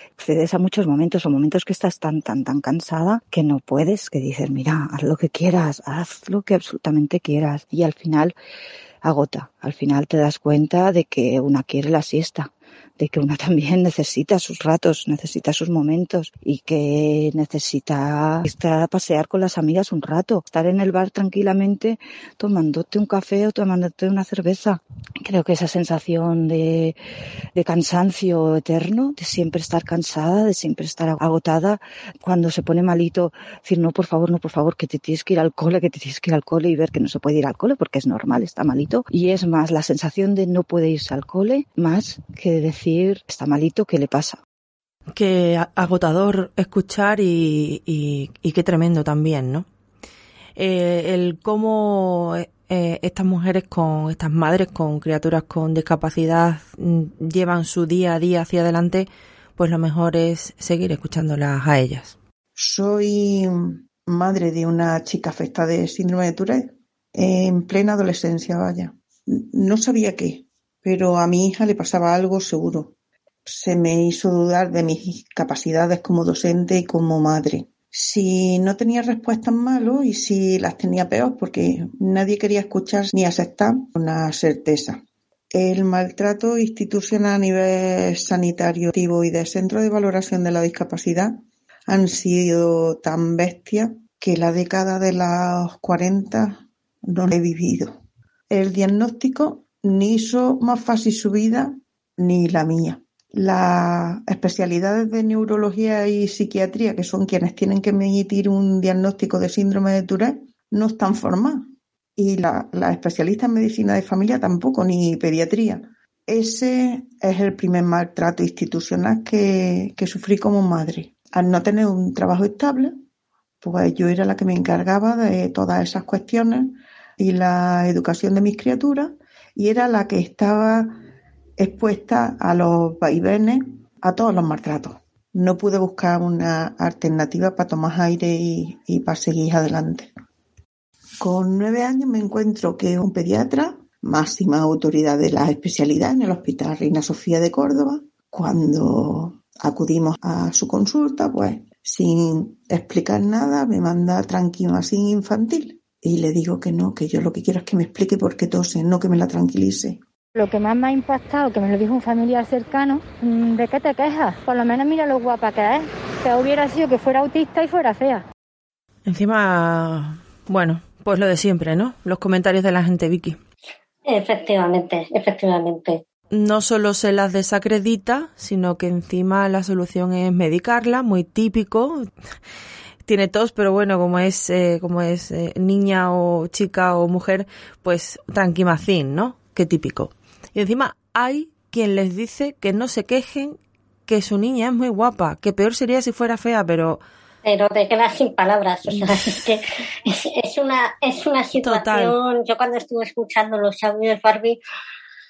Accedes a muchos momentos o momentos que estás tan, tan, tan cansada que no puedes, que dices, mira, haz lo que quieras, haz lo que absolutamente quieras. Y al final agota. Al final te das cuenta de que una quiere la siesta de que una también necesita sus ratos, necesita sus momentos y que necesita estar a pasear con las amigas un rato, estar en el bar tranquilamente tomándote un café o tomándote una cerveza. Creo que esa sensación de, de cansancio eterno, de siempre estar cansada, de siempre estar agotada, cuando se pone malito, decir no, por favor, no, por favor, que te tienes que ir al cole, que te tienes que ir al cole y ver que no se puede ir al cole porque es normal, está malito. Y es más la sensación de no puede irse al cole, más que decir está malito, ¿qué le pasa? Qué agotador escuchar y, y, qué tremendo también, ¿no? Eh, el cómo eh, estas mujeres con, estas madres con criaturas con discapacidad mm, llevan su día a día hacia adelante, pues lo mejor es seguir escuchándolas a ellas. Soy madre de una chica afectada de síndrome de Tourette en plena adolescencia, vaya. No sabía qué, pero a mi hija le pasaba algo seguro. Se me hizo dudar de mis capacidades como docente y como madre. Si no tenía respuestas malas y si las tenía peor, porque nadie quería escuchar ni aceptar una certeza. El maltrato institucional a nivel sanitario y de centro de valoración de la discapacidad han sido tan bestias que la década de los 40 no la he vivido. El diagnóstico ni hizo más fácil su vida ni la mía. Las especialidades de neurología y psiquiatría, que son quienes tienen que emitir un diagnóstico de síndrome de Tourette, no están formadas. Y las especialistas en medicina de familia tampoco, ni pediatría. Ese es el primer maltrato institucional que, que sufrí como madre. Al no tener un trabajo estable, pues yo era la que me encargaba de todas esas cuestiones y la educación de mis criaturas y era la que estaba expuesta a los vaivenes, a todos los maltratos. No pude buscar una alternativa para tomar aire y, para seguir adelante. Con nueve años me encuentro que un pediatra, máxima autoridad de la especialidad en el Hospital Reina Sofía de Córdoba, cuando acudimos a su consulta, pues sin explicar nada me manda tranquilo sin infantil y le digo que no, que yo lo que quiero es que me explique por qué tose, no que me la tranquilice. Lo que más me ha impactado, que me lo dijo un familiar cercano, mm, ¿de qué te quejas? Por lo menos mira lo guapa que es. Que hubiera sido que fuera autista y fuera fea. Encima, bueno, pues lo de siempre, ¿no? Los comentarios de la gente, Vicky. Efectivamente, efectivamente. No solo se las desacredita, sino que encima la solución es medicarla, muy típico tiene tos, pero bueno, como es, eh, como es eh, niña o chica o mujer, pues tranquimacín, ¿no? Qué típico. Y encima hay quien les dice que no se quejen, que su niña es muy guapa, que peor sería si fuera fea, pero pero te quedas sin palabras. O sea, es que es, una, es una situación. Yo cuando estuve escuchando los audios de Barbie,